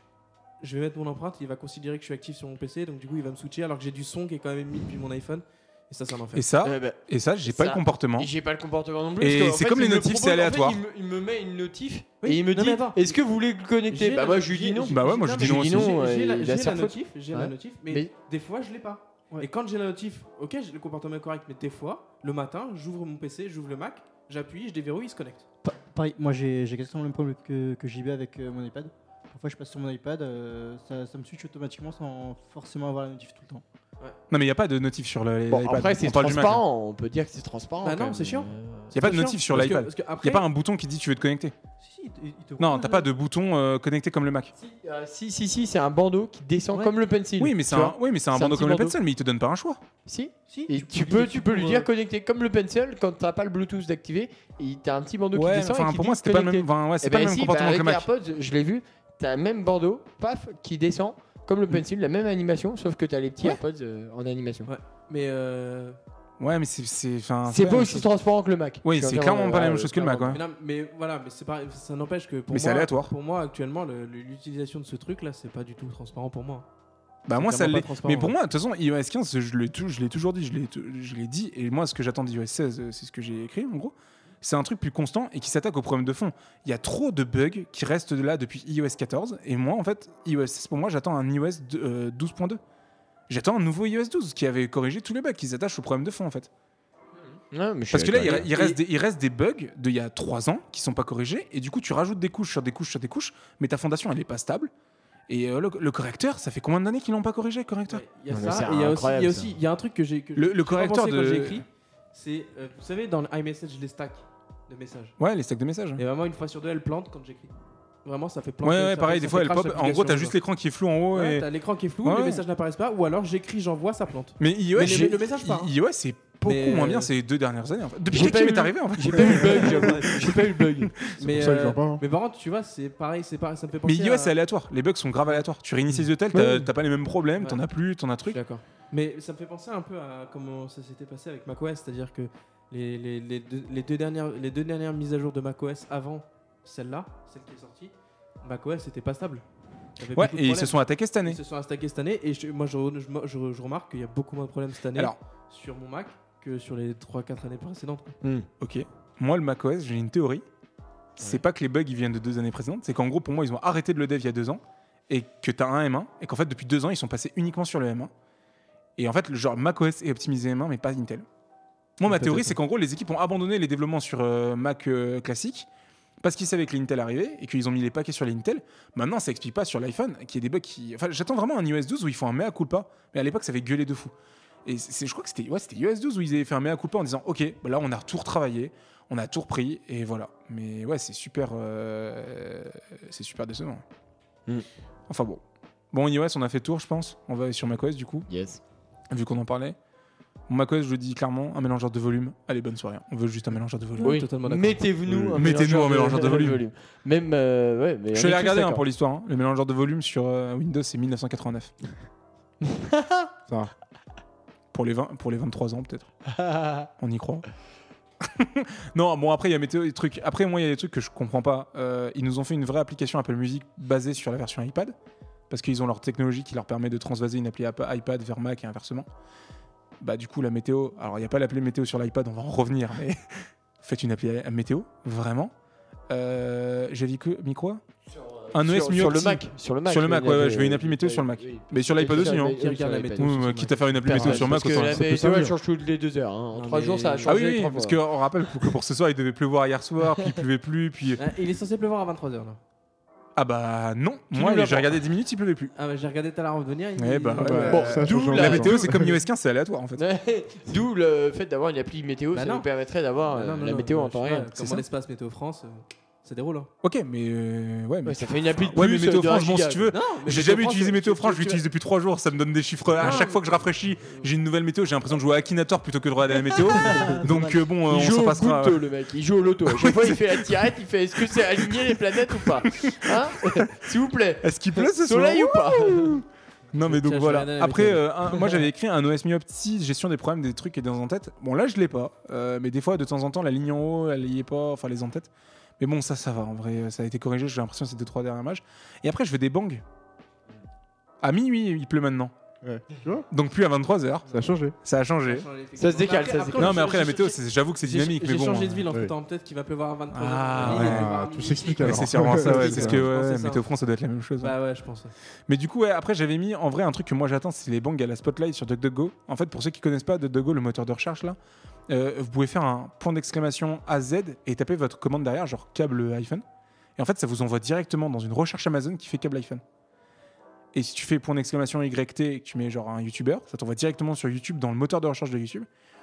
je vais mettre mon empreinte, il va considérer que je suis actif sur mon PC, donc du coup il va me switcher alors que j'ai du son qui est quand même mis depuis mon iPhone. Et ça, c'est un enfer. Et ça, Euh, bah, et ça, j'ai pas ça. le comportement. et j'ai pas le comportement non plus. Et parce qu'en c'est fait, comme il les me notifs, propose- c'est en fait, aléatoire. il me- il, me, met une notif Oui, et il me non, dit mais attends. Est-ce que vous voulez le connecter J'ai Bah, la- moi, je lui dis j'ai- non. j'ai- Bah ouais, moi, je dis j'ai- non j'ai- aussi. euh, J'ai il la- a j'ai la surfauté. notif, j'ai Ouais. la notif, mais Mais- des fois, je l'ai pas. Ouais. Et quand j'ai la notif, ok, j'ai le comportement correct, mais des fois, le matin, j'ouvre mon PC, j'ouvre le Mac, j'appuie, je déverrouille, il se connecte. Pareil, moi j'ai j'ai exactement le même problème que, que JB avec euh, mon iPad. Parfois je passe sur mon iPad, euh, ça, ça me switch automatiquement sans forcément avoir la notif tout le temps. Non, mais il n'y a pas de notif sur le- Bon, l'iPad. après, c'est On parle du Mac, hein. transparent. On peut dire que c'est transparent. Bah quand non, même. c'est chiant. Euh, Y a pas de notif sur l'iPad. Parce que Il n'y après, a pas un bouton qui dit tu veux te connecter. Si, si, il te, il te Non, propose t'as de- pas de bouton euh, connecté comme le Mac. Si, euh, si, si, si, c'est un bandeau qui descend Ouais. comme le pencil. Oui, mais c'est tu un, vois. oui, mais c'est un C'est un bandeau petit comme le bandeau. Pencil, mais il te donne pas un choix. Si. Si, Et tu cliques peux, dessus tu peux lui pour, euh, dire connecter comme le pencil quand t'as pas le Bluetooth d'activé. et T'as un petit bandeau qui Ouais, descend. et enfin, qui pour dit moi, c'était pas le connecter. même, enfin, ouais, c'est Eh pas ben le même si, bah, comportement que le avec Mac. AirPods, je l'ai vu, t'as le même bandeau, paf, qui descend, comme le pencil, la même animation, sauf que t'as les petits Mm. Ouais. AirPods euh, en animation. mais euh, Ouais, mais c'est- c'est. enfin, C'est ouais, pas mais aussi transparent que le Mac. Oui, Je suis c'est entièrement- clairement pas la ouais, même chose que le Mac, clairement. ouais. mais, non, mais voilà, mais c'est pas, ça n'empêche que pour Mais c'est moi, aléatoire. pour moi actuellement, le- le- l'utilisation de ce truc là, c'est pas du tout transparent pour moi. Bah moi ça clairement l'est. pas transparent, Mais pour ouais. moi, de toute façon, iOS 15, je l'ai tou- je l'ai toujours dit, je l'ai tou- je l'ai dit, et moi ce que j'attends d'iOS 16, euh, c'est ce que j'ai écrit en gros. C'est un truc plus constant et qui s'attaque au problème de fond. Il y a trop de bugs qui restent là depuis iOS 14, et moi en fait, iOS 16, pour moi, j'attends un iOS de- euh, 12.2. J'attends un nouveau iOS 12 qui avait corrigé tous les bugs qui s'attachent au problème de fond en fait. Ouais, mais je suis Parce que là, il, d'accord. il reste des, il reste des bugs d'il y a 3 ans qui sont pas corrigés, et du coup, tu rajoutes des couches sur des couches sur des couches, mais ta fondation, elle est pas stable. Et euh, le, le correcteur, ça fait combien d'années qu'ils l'ont pas corrigé, le correcteur Ouais, Il y a Non, mais c'est ça, et il y a aussi, il incroyable, y a ça. aussi, il y a un truc que j'ai que Le- le j'ai pas correcteur pensé quand de- j'ai écrit, c'est, euh, vous savez, dans le iMessage, les stacks de messages. Ouais, les stacks de messages. Et vraiment, une fois sur deux, elle plante quand j'écris. Vraiment, ça fait Ouais, planter. ouais, ça pareil, fait- des ça fois fait elle crash pop. En gros, t'as l'application, juste quoi. l'écran qui est flou en haut. Ouais, et- t'as l'écran qui est flou, Ouais, ouais. les messages n'apparaissent pas, ou alors j'écris, j'envoie, ça plante. Mais iOS, Mais le- j'ai- le message part, hein. iOS c'est beaucoup Mais, moins euh, bien ces deux dernières années. en fait. j'ai Depuis pas qu'il m'est eu- arrivé, en fait. J'ai pas eu le bug, j'avoue. J'ai pas eu le bug. Mais, pour ça que je euh, vois pas, hein. mais par contre, tu vois, c'est pareil, c'est pareil, ça me fait Mais penser. iOS, à- c'est aléatoire. Les bugs sont graves aléatoires. Tu réinities les hôtels, t'as t'as pas les mêmes problèmes, Ouais. t'en as plus, t'en as Je suis truc. d'accord. Mais ça me fait penser un peu à comment ça s'était passé avec macOS, c'est-à-dire que les, les- les deux, les deux dernières, les deux dernières mises à jour de macOS avant celle-là, celle qui est sortie, macOS était pas stable. Il y avait Ouais, beaucoup de et ils problèmes. se sont attaqués cette année. Ils se sont installés cette année, et je- moi je, re- je me- je- je remarque qu'il y a beaucoup moins de problèmes cette année Alors, sur mon Mac que sur les 3-4 années précédentes. quoi. ok. Moi, le macOS, j'ai une théorie. C'est pas que les bugs ils viennent de deux années précédentes, c'est qu'en gros, pour moi, ils ont arrêté de le dev il y a deux ans et que t'as un M1 et qu'en fait, depuis deux ans, ils sont passés uniquement sur le M1. Et en fait, le genre macOS est optimisé M1, mais pas Intel. Moi, ma Peut-être, théorie, ouais. c'est qu'en gros, les équipes ont abandonné les développements sur euh, Mac euh, classique parce qu'ils savaient que l'Intel arrivait et qu'ils ont mis les paquets sur les Intel. Maintenant, ça explique pas sur l'iPhone qui est des bugs qui. Enfin, j'attends vraiment un iOS 12 où ils font un mea culpa, mais à l'époque, ça avait gueulé de fou. Et c'est- je crois que c'était ouais, c'était iOS 12 où ils avaient fait un mea culpa en disant Ok, bah là, on a tout retravaillé, on a tout repris, et voilà. Mais ouais, c'est super, euh, c'est super décevant. Mm. Enfin bon. Bon, iOS, on a fait tour, je pense. On va sur macOS du coup Yes. vu qu'on en parlait. Mon macOS, je le dis clairement, un mélangeur de volume. Allez, bonne soirée. hein. On veut juste un mélangeur de volume. Oui. Totalement d'accord. Mettez-vous Oui. un Mettez-nous un mélangeur mélangeur de volume. Même, euh, ouais, mais Je suis allé on est tous regarder hein, d'accord. pour l'histoire. hein. Le mélangeur de volume sur euh, Windows, c'est 1989. Ça va. Pour les, 20, pour les 23 ans, peut-être. On y croit. non, bon, après, il y a météo et trucs. Après, moi, il y a des trucs que je comprends pas. Euh, ils nous ont fait une vraie application Apple Music basée sur la version iPad. Parce qu'ils ont leur technologie qui leur permet de transvaser une appli iP- iPad vers Mac et inversement. Bah, du coup, la météo. Alors, il n'y a pas l'appli météo sur l'iPad, on va en revenir. Mais faites une appli à- météo, vraiment. Euh, J'ai dit que. mis quoi Un Sur- OS mieux sur le opti- Mac. Sur le Mac. Sur le Mac, il y a ouais, ouais, des- je veux une appli météo oui, sur le Mac. oui. Mais sur l'iPad aussi, hein. Qui regarde la Sur météo Oui, sur ouais, Mac. quitte à faire une appli météo Parce sur Mac, que autant- la ça peut météo, elle servir. change toutes les deux heures. hein. En Non, trois mais- jours, ça a Ah changé. oui, oui, trois parce fois. qu'on rappelle que pour ce soir, il devait pleuvoir hier soir, puis il pleuvait plus, puis. Ah, il est censé pleuvoir à 23h là. Ah bah non, Tout moi j'ai nous l'apprend. regardé 10 minutes, il pleuvait plus. Ah, bah, j'ai regardé tout à l'heure en venir. il- Ah, Eh bah, il- ouais, Ouais, Bon, ça a d'où changé La en météo, temps. c'est comme iOS 15, c'est aléatoire en fait. D'où le fait d'avoir une appli météo, Bah ça non. nous permettrait d'avoir Ah, euh, non, non, la non, météo je en sais temps pas, réel. c'est Comme ça en espace Météo France, euh, c'est déroule. hein. Ok, mais euh, ouais, mais. Ouais, ça fait une appli de Ouais, mais plus, Météo euh, de un France, bon, si giga. tu veux, Non, mais j'ai Météo jamais France, utilisé tu- Météo tu- France, je tu- l'utilise depuis 3 jours, ça me donne des chiffres. À Ah. Non, chaque fois que je rafraîchis, j'ai une nouvelle météo, j'ai l'impression de jouer à Akinator plutôt que de regarder la météo. Donc euh, bon, euh, on Ah, il joue s'en au passera. loto, le mec. Il joue au loto. À chaque fois, il fait la tirette. Il fait est-ce que c'est aligné les planètes ou pas Hein S'il vous plaît. euh. Est-ce qu'il pleut ce soir Soleil ou pas Non mais donc Tiens, je vais regarder voilà. la Après, météo. euh, un- moi j'avais écrit un OS Miopti, gestion des problèmes, des trucs et des entêtes. Bon là je l'ai pas, Euh, mais des fois de temps en temps la ligne en haut, elle y est pas, enfin les entêtes. Mais bon ça ça va en vrai, ça a été corrigé. J'ai l'impression que c'est deux trois derniers matchs. Et après je veux des bangs. À minuit il pleut maintenant. Ouais. Tu vois Donc plus à 23h, Ça a changé. ça a changé. Ça se décale, ça se décale. Non, mais après la météo, c'est c'est- j'avoue que c'est dynamique. Mais J'ai bon, changé de hein. ville entre Ouais. temps, peut-être qu'il va pleuvoir à 23h. Ah, ouais. Ah, tout s'explique Mais alors. c'est sûrement ça, ouais. C'est C'est ce ça. que Je pense que ouais, c'est ça. Météo France, ça doit être la même chose. ouais. Bah ouais, je pense. ouais. Mais du coup, ouais, après, j'avais mis en vrai un truc que moi j'attends, c'est les bangs à la spotlight sur DuckDuckGo. En fait, pour ceux qui connaissent pas DuckDuckGo, le moteur de recherche là, euh, vous pouvez faire un point d'exclamation AZ et taper votre commande derrière, genre câble iPhone. Et en fait, ça vous envoie directement dans une recherche Amazon qui fait câble iPhone. Et si tu fais point d'exclamation YT et que tu mets genre un YouTuber, ça t'envoie directement sur YouTube dans le moteur de recherche de YouTube.